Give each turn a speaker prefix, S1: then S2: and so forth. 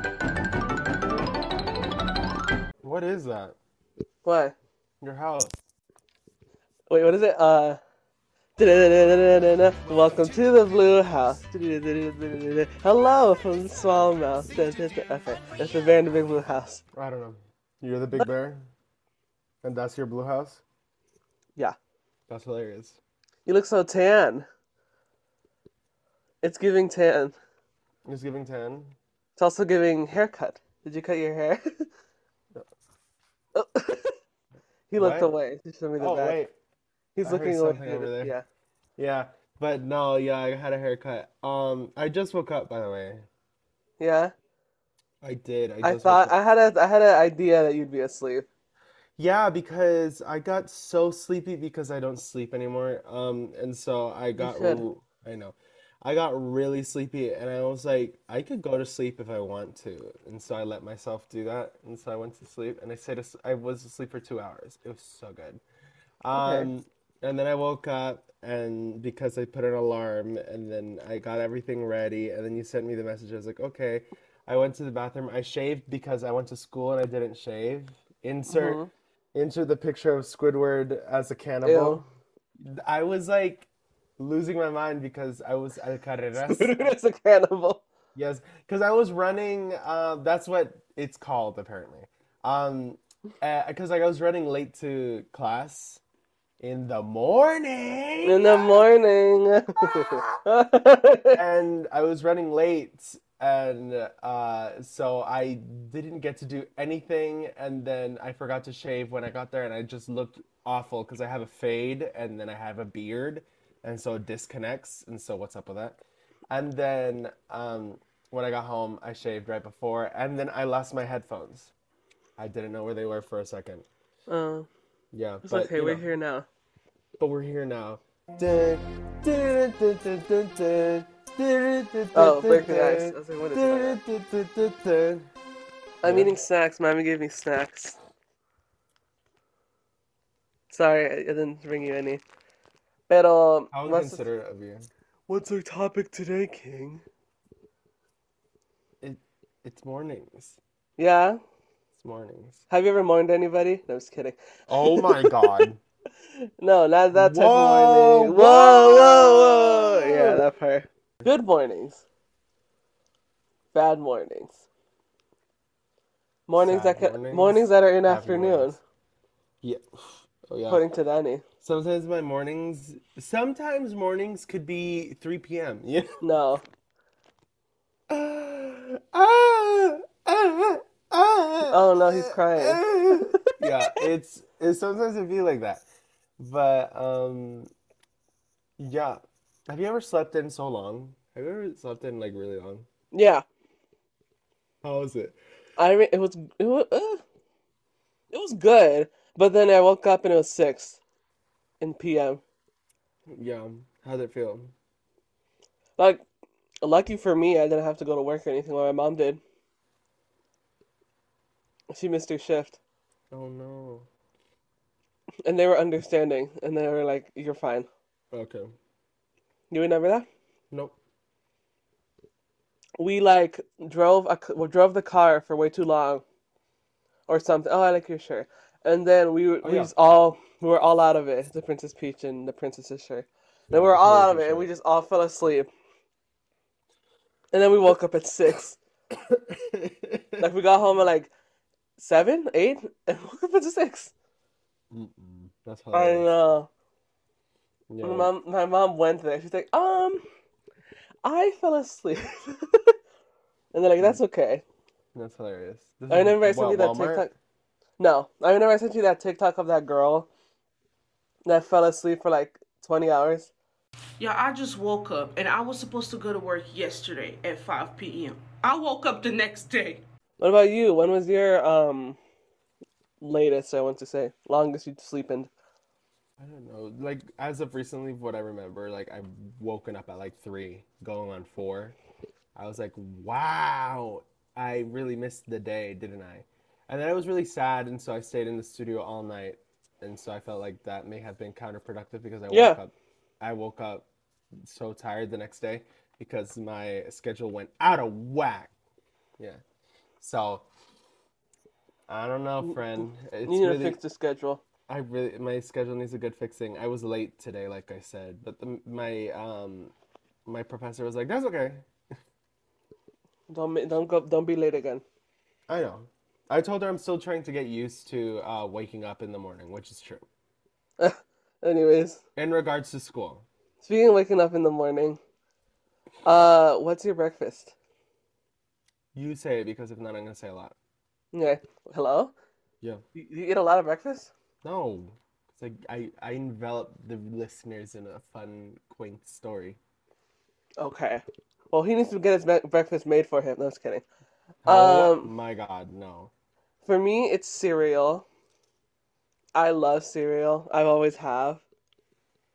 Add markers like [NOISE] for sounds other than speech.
S1: What is that?
S2: What?
S1: Your house.
S2: Wait, what is it? Uh. da-da-da-da-da-da-da. Welcome to the Blue House. Da-da-da-da-da-da-da. Hello from the Small Mouse. Da-da-da. Okay, that's the very big Blue House.
S1: I don't know. You're the big bear? And that's your blue house?
S2: Yeah.
S1: That's hilarious.
S2: You look so tan. It's giving tan.
S1: It's giving 10.
S2: It's also giving haircut. Did you cut your hair?
S1: No.
S2: Oh. [LAUGHS] he looked
S1: What?
S2: away. Just show me the
S1: Oh,
S2: back.
S1: wait.
S2: He's
S1: I heard
S2: looking
S1: something
S2: away.
S1: over there.
S2: Yeah.
S1: Yeah. But no, yeah, I had a haircut. Um, I just woke up, by the way.
S2: Yeah.
S1: I did. I just
S2: I
S1: woke
S2: thought
S1: up.
S2: I had a I had an idea that you'd be asleep.
S1: Yeah, because I got so sleepy because I don't sleep anymore. Um, and so I got
S2: should.
S1: r- I know. I got really sleepy and I was like, I could go to sleep if I want to. And so I let myself do that. And so I went to sleep and I stayed as- I was asleep for two hours. It was so good. Um, and then I woke up and because I put an alarm and then I got everything ready and then you sent me the message. I was like, okay. I went to the bathroom. I shaved because I went to school and I didn't shave. Insert
S2: Mhm.
S1: into the picture of Squidward as a cannibal. I was like losing my mind because I was
S2: [LAUGHS]
S1: al carreras.
S2: It's a cannibal.
S1: [LAUGHS] Yes, because I was running. Uh, that's what it's called, apparently. Um, because like I was running late to class in the
S2: [LAUGHS]
S1: morning.
S2: In the [LAUGHS] morning.
S1: and I was running late, and uh, so I didn't get to do anything. And then I forgot to shave when I got there, and I just looked awful because I have a fade and then I have a beard, and so it disconnects. And so, what's up with that? And then um, when I got home, I shaved right before, and then I lost my headphones. I didn't know where they were for a second.
S2: Uh,
S1: Yeah,
S2: it's
S1: but,
S2: okay,
S1: you
S2: we're
S1: know
S2: here now.
S1: but we're here now. Oh,
S2: Oh, break the ice. I was like, what is that? I'm
S1: Yeah.
S2: eating snacks. Mommy gave me snacks. Sorry, I I didn't bring you any. Pero,
S1: How
S2: what's,
S1: inconsiderate of you.
S2: what's our topic today, King?
S1: It, it's mornings.
S2: Yeah?
S1: It's mornings.
S2: Have you ever mourned anybody? No, I'm just kidding.
S1: Oh
S2: [LAUGHS]
S1: my god.
S2: No, not that type
S1: Whoa,
S2: of morning. Whoa, whoa, whoa! Oh, Yeah, that part. Good mornings. Bad mornings. Mornings that
S1: Sad
S2: ca-
S1: mornings,
S2: mornings, that are in
S1: happy
S2: afternoon,
S1: mornings. Yeah. Oh yeah.
S2: according to Danny.
S1: Sometimes my mornings, sometimes mornings could be 3 p.m. Yeah.
S2: No,
S1: Oh
S2: no, he's crying.
S1: [LAUGHS] Yeah,
S2: [LAUGHS]
S1: it's it's sometimes it be like that. But um yeah. Have you ever slept in so long? Have you ever slept in like really long?
S2: yeah,
S1: How was it?
S2: I re- it was it was, uh, it was good, but then I woke up and it was six in p.m.
S1: Yeah. How'd it feel?
S2: Like, lucky for me, I didn't have to go to work or anything, like my mom did. She missed her shift.
S1: Oh no.
S2: And they were understanding, and they were like, "You're fine."
S1: Okay.
S2: You remember that?
S1: Nope. [LAUGHS]
S2: We like drove a c- well, drove the car for way too long, or something. Oh, I like your shirt. And then we were
S1: Oh,
S2: we
S1: yeah.
S2: just all we were all out of it. The Princess Peach and the Princess's shirt. Then we were
S1: Yeah,
S2: all
S1: I
S2: out of
S1: like
S2: it,
S1: your
S2: and we
S1: shirt.
S2: just all fell asleep. And then we woke up at
S1: [LAUGHS]
S2: six. Like we got home at like seven, eight, and [LAUGHS] woke up at six.
S1: Mm-mm. That's
S2: I
S1: hilarious.
S2: know.
S1: Oh, Yeah.
S2: My mom, my mom went there. She's like, um, I fell asleep. [LAUGHS] And they're like, that's okay.
S1: That's hilarious. This
S2: I
S1: is
S2: remember I sent
S1: what,
S2: you that
S1: Walmart?
S2: TikTok. No, I remember I sent you that TikTok of that girl that fell asleep for like 20 hours.
S3: Yeah, I just woke up and I was supposed to go to work yesterday at 5 p.m. I woke up the next day.
S2: What about you? When was your um latest, I want to say, longest you'd sleep in?
S1: I don't know. Like as of recently, what I remember, like I've woken up at like three, going on four. I was like, wow, I really missed the day, didn't I? And then I was really sad, and so I stayed in the studio all night. and so I felt like that may have been counterproductive because I
S2: Yeah.
S1: woke up, I woke up so tired the next day because my schedule went out of whack. Yeah, so I don't know, friend. It's
S2: you need
S1: really,
S2: to fix the schedule.
S1: I really my schedule needs a good fixing. I was late today, like I said, but the, my um my professor was like, "That's okay."
S2: Don't ma- don't go. Don't be late again.
S1: I know. I told her I'm still trying to get used to uh, waking up in the morning, which is true.
S2: Anyways,
S1: In regards to school,
S2: speaking of waking up in the morning, uh, what's your breakfast?
S1: you say it because if not, I'm gonna say a lot.
S2: Okay. Hello.
S1: Yeah.
S2: You, you eat a lot of breakfast.
S1: No, it's like I I envelop the listeners in a fun, quaint story.
S2: Okay. Well, he needs to get his me- breakfast made for him. No, just kidding.
S1: Oh
S2: Um,
S1: my God, no.
S2: For me, it's cereal. I love cereal. I've always have.